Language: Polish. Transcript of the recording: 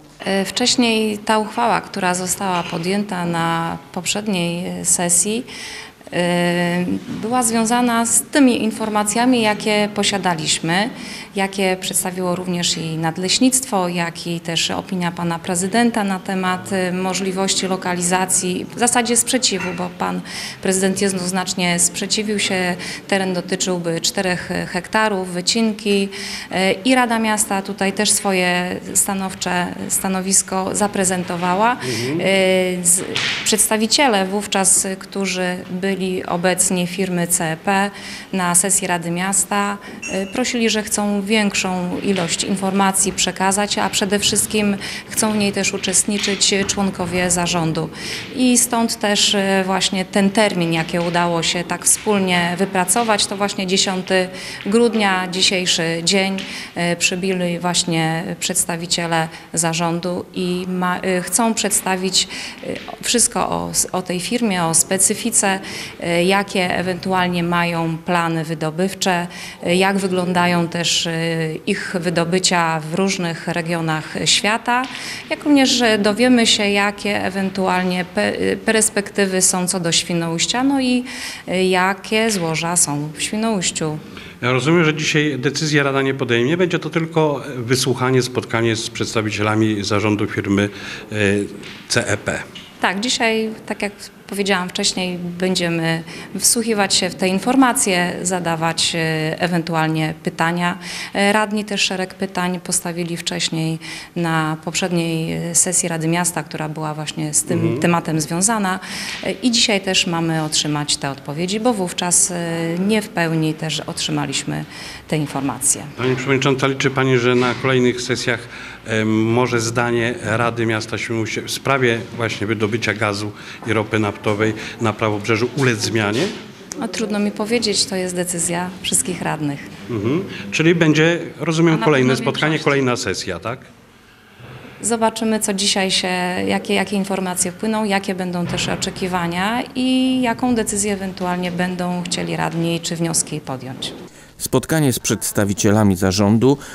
E, Wcześniej ta uchwała, która została podjęta na poprzedniej e, sesji, była związana z tymi informacjami, jakie posiadaliśmy, jakie przedstawiło również i nadleśnictwo, jak i też opinia pana prezydenta na temat e, możliwości lokalizacji, w zasadzie sprzeciwu, bo pan prezydent jednoznacznie sprzeciwił się, teren dotyczyłby 4 hektarów, wycinki e, i Rada Miasta tutaj też swoje stanowcze stanowisko zaprezentowała. Z- Przedstawiciele wówczas, którzy byli obecni firmy CEP na sesji Rady Miasta, e, prosili, że chcą większą ilość informacji przekazać, a przede wszystkim chcą w niej też uczestniczyć członkowie zarządu. I stąd też e, właśnie ten termin, jakie udało się tak wspólnie wypracować, to właśnie 10 grudnia, dzisiejszy dzień, e, przybyli właśnie przedstawiciele zarządu i ma, chcą przedstawić wszystko o, o tej firmie, o specyfice, jakie ewentualnie mają plany wydobywcze, e, jak wyglądają też e, ich wydobycia w różnych regionach świata, jak również e, dowiemy się, jakie ewentualnie pe- perspektywy są co do Świnoujścia, no i e, jakie złoża są w Świnoujściu. Ja rozumiem, że dzisiaj decyzja Rada nie podejmie. Będzie to tylko wysłuchanie, spotkanie z przedstawicielami zarządu firmy e, CEP. Tak, dzisiaj, tak jak powiedziałam wcześniej, będziemy wsłuchiwać się w te informacje, zadawać e, ewentualnie pytania. E, Radni też szereg pytań postawili wcześniej na poprzedniej e, sesji Rady Miasta, która była właśnie z tym tematem związana i dzisiaj też mamy otrzymać te odpowiedzi, bo wówczas nie w pełni też otrzymaliśmy te informacje. Pani Przewodnicząca, liczy Pani, że na kolejnych sesjach może zdanie Rady Miasta Świnoujście w sprawie właśnie wydobycia gazu i ropy naftowej na prawobrzeżu ulec zmianie? No, trudno mi powiedzieć, to jest decyzja wszystkich radnych. Mhm. Czyli będzie, rozumiem, kolejne spotkanie, kolejna sesja, tak? Zobaczymy, co dzisiaj się, jakie, jakie informacje wpłyną, jakie będą też oczekiwania i jaką decyzję ewentualnie będą chcieli radni czy wnioski podjąć. Spotkanie z przedstawicielami zarządu